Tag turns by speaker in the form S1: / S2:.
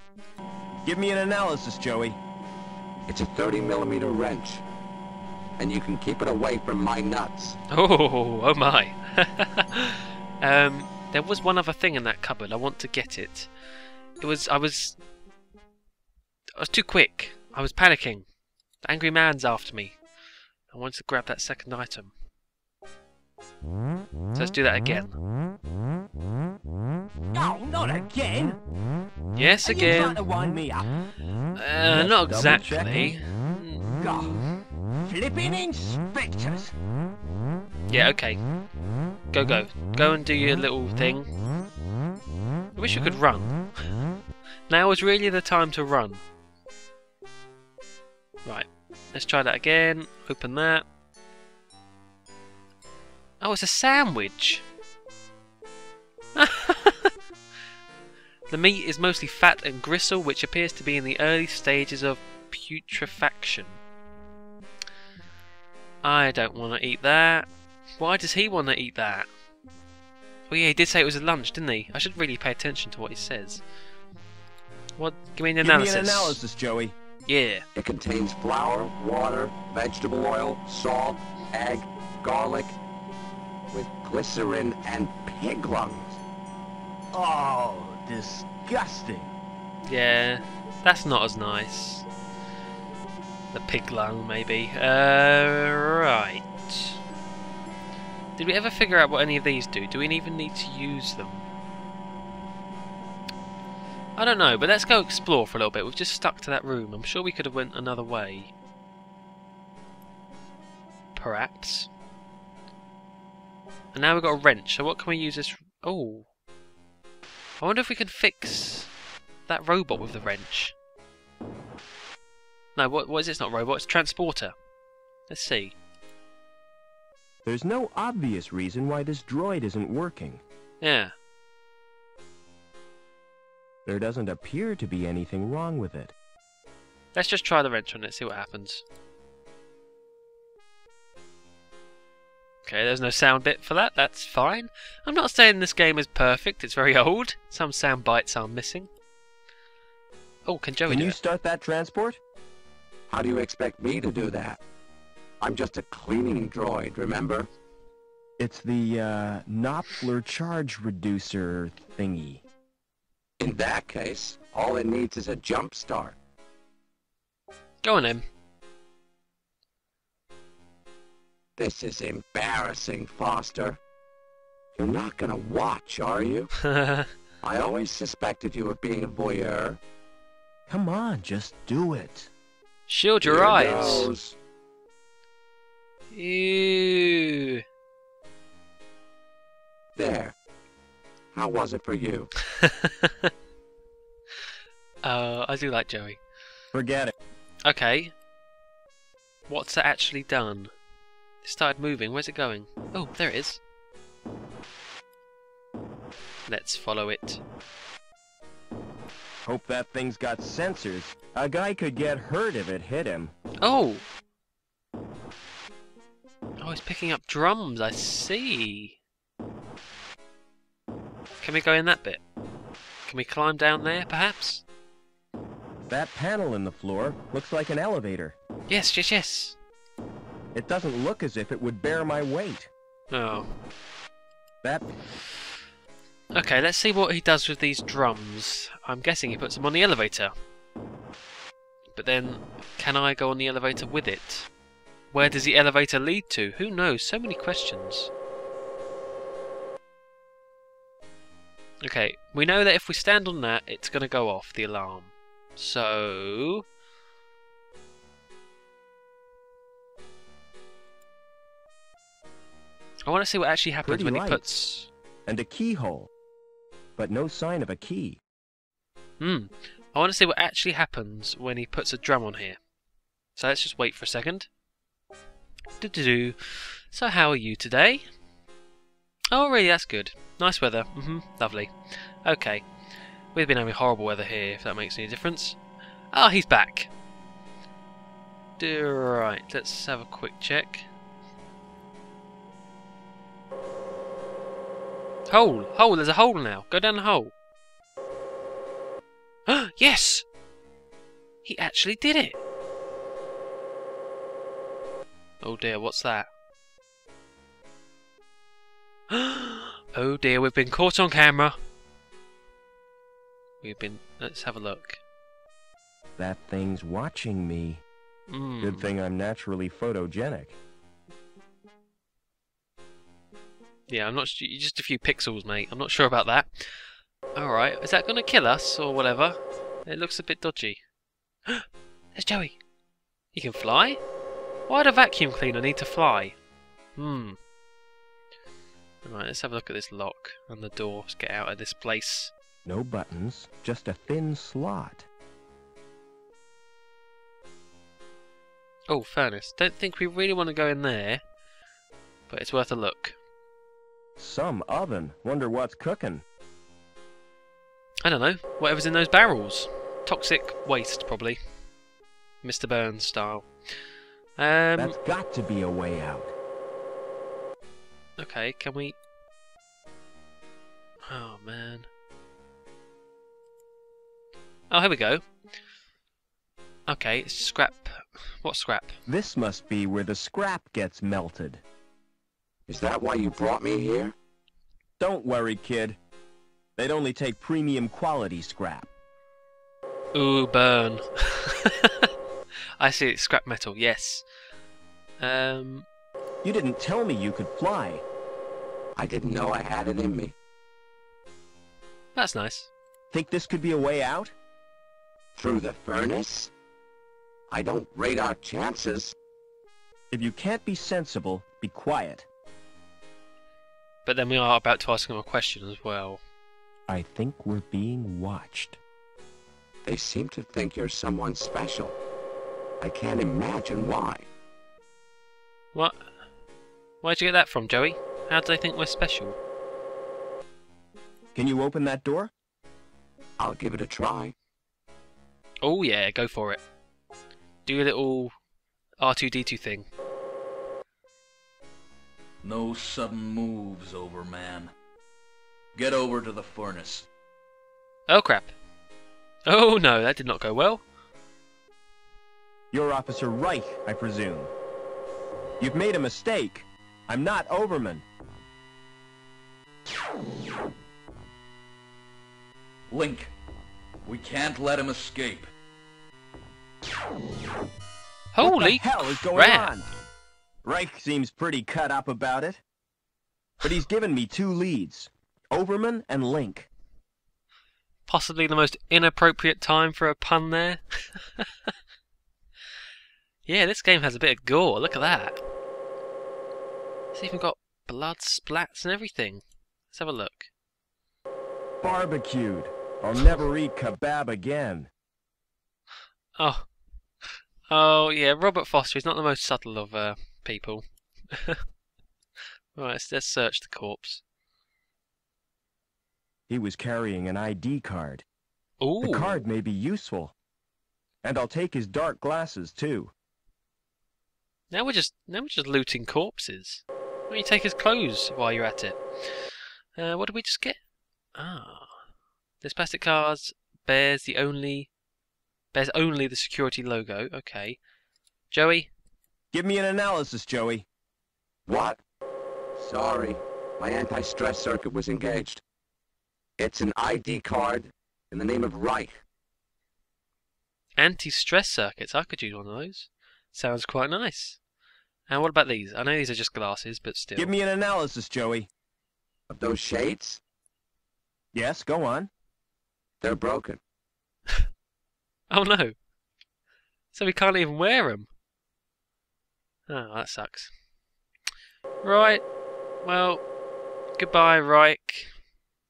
S1: Give me an analysis, Joey.
S2: It's a 30 millimeter wrench. And you can keep it away from my nuts.
S3: Oh, oh my. um, there was one other thing in that cupboard. I want to get it. It was I was I was too quick. I was panicking. The angry man's after me. I wanted to grab that second item. So let's do that again.
S4: No, not again!
S3: Yes,
S4: Are you
S3: again.
S4: trying to wind me up?
S3: Uh, not exactly.
S4: God, flipping inspectors!
S3: Yeah, okay. Go, go. Go and do your little thing. I wish we could run. Now is really the time to run. Right. Let's try that again. Open that. Oh, it's a sandwich. the meat is mostly fat and gristle, which appears to be in the early stages of putrefaction. I don't want to eat that. Why does he want to eat that? Oh yeah, he did say it was a lunch, didn't he? I should really pay attention to what he says. What? Give me an analysis.
S1: Give
S3: analysis.
S1: me an analysis, Joey.
S3: Yeah.
S2: It contains flour, water, vegetable oil, salt, egg, garlic, with glycerin and pig lungs.
S1: Oh, disgusting.
S3: Yeah, that's not as nice. The pig lung, maybe. Uh, right. Did we ever figure out what any of these do? Do we even need to use them? I don't know, but let's go explore for a little bit. We've just stuck to that room. I'm sure we could have went another way. Perhaps. And now we've got a wrench. So what can we use this? Oh, I wonder if we can fix that robot with the wrench. No, what, what is it? It's not robot, it's transporter. Let's see.
S1: There's no obvious reason why this droid isn't working.
S3: Yeah.
S1: There doesn't appear to be anything wrong with it.
S3: Let's just try the wrench on it, see what happens. Okay, there's no sound bit for that, that's fine. I'm not saying this game is perfect, it's very old. Some sound bites are missing. Oh, can Joey
S1: Can
S3: do
S1: you
S3: it?
S1: start that transport?
S2: How do you expect me to do that? I'm just a cleaning droid, remember?
S1: It's the uh, Knopfler charge reducer thingy.
S2: In that case, all it needs is a jump start.
S3: Go on then.
S2: This is embarrassing, Foster. You're not gonna watch, are you? I always suspected you of being a voyeur.
S1: Come on, just do it.
S3: Shield your eyes. Ew.
S2: There. How was it for you?
S3: uh, I do like Joey.
S1: Forget it.
S3: Okay. What's it actually done? It started moving. Where's it going? Oh, there it is. Let's follow it.
S1: Hope that thing's got sensors. A guy could get hurt if it hit him.
S3: Oh! Oh, it's picking up drums. I see. Can we go in that bit? Can we climb down there, perhaps?
S1: That panel in the floor looks like an elevator.
S3: Yes, yes, yes.
S1: It doesn't look as if it would bear my weight.
S3: Oh.
S1: That
S3: Okay, let's see what he does with these drums. I'm guessing he puts them on the elevator. But then, can I go on the elevator with it? Where does the elevator lead to? Who knows? So many questions. Okay, we know that if we stand on that, it's going to go off, the alarm. So... I want to see what actually happens
S1: Pretty
S3: when he
S1: light.
S3: puts...
S1: and a keyhole. But no sign of a key.
S3: Hmm. I want to see what actually happens when he puts a drum on here. So let's just wait for a second. Do do do. So how are you today? Oh, really? That's good. Nice weather. Mhm. Lovely. Okay. We've been having horrible weather here. If that makes any difference. Ah, he's back. Right. Let's have a quick check. Hole! Hole! There's a hole now. Go down the hole. yes! He actually did it! Oh dear, what's that? oh dear, we've been caught on camera. We've been. Let's have a look.
S1: That thing's watching me.
S3: Mm.
S1: Good thing I'm naturally photogenic.
S3: Yeah, I'm not. just a few pixels, mate. I'm not sure about that. All right, is that going to kill us or whatever? It looks a bit dodgy. There's Joey. He can fly. Why'd a vacuum cleaner need to fly? Hmm. Alright, let's have a look at this lock and the door. Let's get out of this place.
S1: No buttons, just a thin slot.
S3: Oh, furnace. Don't think we really want to go in there, but it's worth a look.
S1: Some oven. Wonder what's cooking.
S3: I don't know. Whatever's in those barrels. Toxic waste, probably. Mr. Burns style. Um,
S1: That's got to be a way out.
S3: okay, can we... Oh, man. Oh, here we go. Okay, scrap. What scrap?
S1: This must be where the scrap gets melted.
S2: Is that why you brought me here?
S1: Don't worry, kid. They'd only take premium quality scrap.
S3: Ooh, burn. I see it's scrap metal, yes. Um,
S1: You didn't tell me you could fly.
S2: I didn't know I had it in me.
S3: that's nice.
S1: Think this could be a way out?
S2: Through the furnace? I don't rate our chances.
S1: If you can't be sensible, be quiet.
S3: But then we are about to ask him a question as well.
S1: I think we're being watched.
S2: They seem to think you're someone special. I can't imagine why.
S3: What? Where'd you get that from, Joey? How do they think we're special?
S1: Can you open that door?
S2: I'll give it a try.
S3: Oh yeah, go for it. Do a little R2D2 thing.
S5: No sudden moves, Overman. Get over to the furnace.
S3: Oh crap. Oh no, that did not go well.
S1: You're Officer Reich, I presume. You've made a mistake. I'm not Overman.
S5: LINC, we can't let him escape.
S3: Holy
S1: what the hell is going
S3: crap.
S1: on? Reich seems pretty cut up about it. But he's given me two leads. Overman and LINC.
S3: Possibly the most inappropriate time for a pun there. yeah, this game has a bit of gore. Look at that. It's even got blood splats and everything. Let's have a look.
S1: Barbecued. I'll never eat kebab again.
S3: Oh. Oh, yeah, Robert Foster is not the most subtle of uh, people. right, let's, search the corpse.
S1: He was carrying an ID card.
S3: Ooh.
S1: The card may be useful. And I'll take his dark glasses, too.
S3: Now we're just now we're just looting corpses. Why don't you take his clothes while you're at it? Uh, what did we just get? Ah, this plastic card bears the only bears only the security logo. Okay, Joey.
S1: Give me an analysis, Joey.
S2: What? Sorry, my anti-stress circuit was engaged. It's an ID card in the name of Reich.
S3: Anti-stress circuits. I could use one of those. Sounds quite nice. And what about these? I know these are just glasses, but still.
S1: Give me an analysis, Joey.
S2: Of those shades,
S1: Yes, go on.
S2: they're broken.
S3: Oh no. So we can't even wear them. Oh, that sucks. Right. Well, goodbye, Reich.